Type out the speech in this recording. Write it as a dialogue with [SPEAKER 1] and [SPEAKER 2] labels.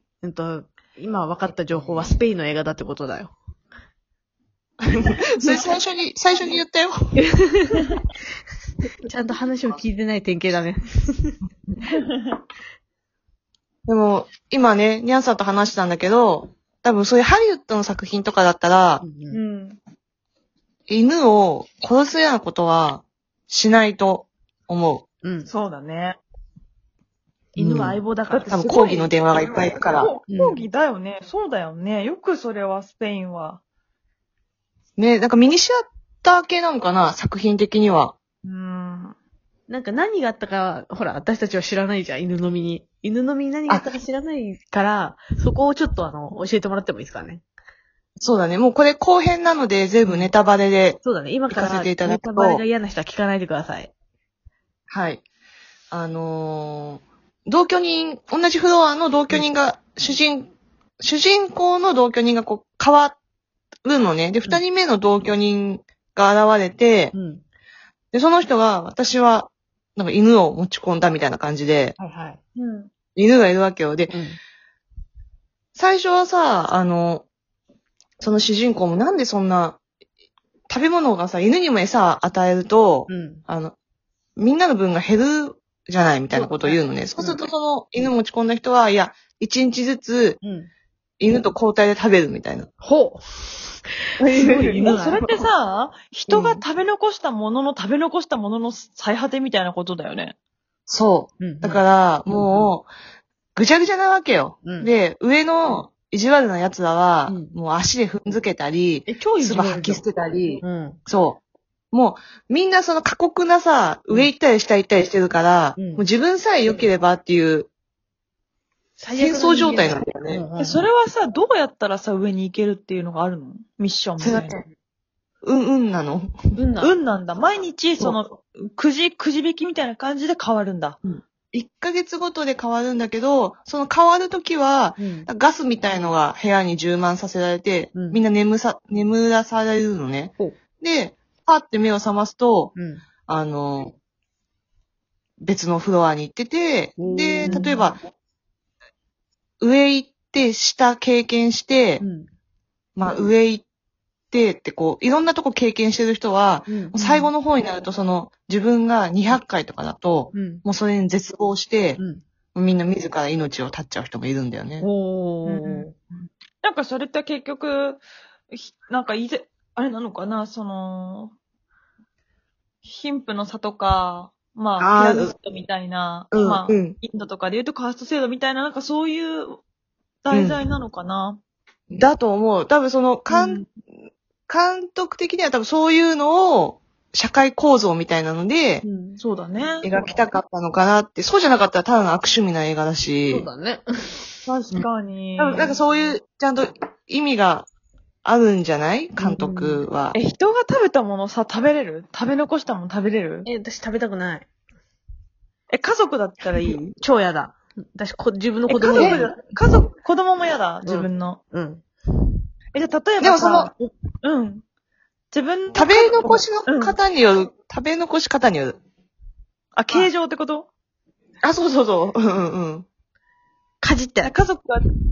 [SPEAKER 1] うんと、今分かった情報はスペインの映画だってことだよ。
[SPEAKER 2] それ最初に、最初に言ったよ。
[SPEAKER 1] ちゃんと話を聞いてない典型だね。
[SPEAKER 2] でも、今ね、ニャンさんと話したんだけど、多分そういうハリウッドの作品とかだったら、
[SPEAKER 3] うん。
[SPEAKER 2] 犬を殺すようなことはしないと思
[SPEAKER 1] うん。
[SPEAKER 4] そうだね。
[SPEAKER 1] 犬は相棒だか
[SPEAKER 2] う。
[SPEAKER 1] ら。
[SPEAKER 2] 多分抗議の電話がいっぱいいるから。
[SPEAKER 4] そう抗議だよね。そうだよね。よくそれはスペインは。
[SPEAKER 2] ね、なんかミニシアター系なのかな作品的には。
[SPEAKER 4] うん。
[SPEAKER 1] なんか何があったか、ほら、私たちは知らないじゃん、犬のみに。犬のみに何があったか知らないから、そこをちょっとあの、教えてもらってもいいですかね。
[SPEAKER 2] そうだね。もうこれ後編なので、全部ネタバレで、
[SPEAKER 1] そうだね、今から、
[SPEAKER 2] 行かせていただくと
[SPEAKER 1] ネタバレが嫌な人は聞かないでください。
[SPEAKER 2] はい。あのー同居人、同じフロアの同居人が、主人、主人公の同居人がこう変わるのね。で、二人目の同居人が現れて、
[SPEAKER 1] うん。
[SPEAKER 2] で、その人が、私は、なんか犬を持ち込んだみたいな感じで、
[SPEAKER 1] はいはい。
[SPEAKER 3] うん。
[SPEAKER 2] 犬がいるわけよ。で、
[SPEAKER 1] うん。
[SPEAKER 2] 最初はさ、あの、その主人公もなんでそんな、食べ物がさ、犬にも餌与えると、
[SPEAKER 1] うん。
[SPEAKER 2] あの、みんなの分が減るじゃないみたいなことを言うのね。そうするとその犬持ち込んだ人は、いや、一日ずつ
[SPEAKER 1] うん。
[SPEAKER 2] 犬と交代で食べるみたいな。
[SPEAKER 1] ほうすごい犬
[SPEAKER 4] え
[SPEAKER 1] が。
[SPEAKER 4] それってさ、人が食べ残したものの食べ残したものの最果てみたいなことだよね。
[SPEAKER 2] そ
[SPEAKER 1] うん、うん。
[SPEAKER 2] だから、もう、ぐちゃぐちゃなわけよ。
[SPEAKER 1] うん
[SPEAKER 2] で、上の意地悪な奴らは
[SPEAKER 1] うん、
[SPEAKER 2] もう足で踏んづけたり、
[SPEAKER 4] え、今
[SPEAKER 2] 唾吐き捨てたり、
[SPEAKER 1] うん。
[SPEAKER 2] そう。もう、みんなその過酷なさ、上行ったり下行ったりしてるから、
[SPEAKER 1] うん
[SPEAKER 2] もう自分さえ良ければっていう、
[SPEAKER 1] 戦
[SPEAKER 2] 戦争状態なんだよね。
[SPEAKER 4] え、それはさ、どうやったらさ、上に行けるっていうのがあるのミッションみ
[SPEAKER 2] そ
[SPEAKER 4] た
[SPEAKER 2] れだ
[SPEAKER 4] い
[SPEAKER 2] って
[SPEAKER 4] な。、
[SPEAKER 2] うんうんなの。
[SPEAKER 1] うんな。
[SPEAKER 4] 運なんだ。毎日、その、くじ、くじ引きみたいな感じで変わるんだ。
[SPEAKER 2] 1ヶ月ごとで変わるんだけど、その変わるときは、
[SPEAKER 1] うん。
[SPEAKER 2] ガスみたいのが部屋に充満させられて、
[SPEAKER 1] うん
[SPEAKER 2] みんな眠さ、眠らされるのね
[SPEAKER 1] ほう。
[SPEAKER 2] で、パって目を覚ますと、
[SPEAKER 1] うん。
[SPEAKER 2] あの、別のフロアに行ってて、
[SPEAKER 1] おー
[SPEAKER 2] で、例えば、上行って、下経験して
[SPEAKER 1] う、ん。
[SPEAKER 2] まあ上行ってってこう、いろんなとこ経験してる人は、
[SPEAKER 1] うん。
[SPEAKER 2] 最後の方になるとその、自分が200回とかだと、
[SPEAKER 1] うん。
[SPEAKER 2] もうそれに絶望して、
[SPEAKER 1] うん。
[SPEAKER 2] みんな自ら命を絶っちゃう人もいるんだよね。
[SPEAKER 1] おー。
[SPEAKER 4] うんなんかそれって結局、ひなんかいぜ、あれなのかな、その、貧富の差とか、まあ、
[SPEAKER 2] あー
[SPEAKER 4] ピラミッドみたいな、
[SPEAKER 2] うん
[SPEAKER 4] まあ、
[SPEAKER 2] うん
[SPEAKER 4] インドとかで言うとカースト制度みたいな、なんかそういう題材なのかな。
[SPEAKER 2] だと思う。多分その、監、監督的には多分そういうのを、社会構造みたいなので
[SPEAKER 1] う、ん。
[SPEAKER 4] そうだね。
[SPEAKER 2] 描きたかったのかなって、そうじゃなかったらただの悪趣味な映画だ
[SPEAKER 1] そう
[SPEAKER 2] し、
[SPEAKER 1] だね。
[SPEAKER 4] 確かに。
[SPEAKER 2] 多分なんかそういう、ちゃんと意味があるんじゃない監督は。
[SPEAKER 4] え、人が食べたものさ、食べれる食べ残したもの食べれる
[SPEAKER 1] え、私食べたくない。
[SPEAKER 4] え、家族だったらいい
[SPEAKER 1] 超嫌だ。私、こ自分の
[SPEAKER 4] え
[SPEAKER 1] 子
[SPEAKER 4] 家
[SPEAKER 1] 供
[SPEAKER 4] 族
[SPEAKER 1] だ
[SPEAKER 4] だ、家族、子供も嫌だ、自分の。
[SPEAKER 1] うん。
[SPEAKER 4] え、じゃあ例えばさ、
[SPEAKER 2] でもその、
[SPEAKER 4] うん。自分の
[SPEAKER 2] 食べ残しの方による、食べ残し方による。
[SPEAKER 4] あ、形状ってこと
[SPEAKER 2] あ、そうそうそう。うんうんうん。
[SPEAKER 1] かじって。
[SPEAKER 4] 家族が、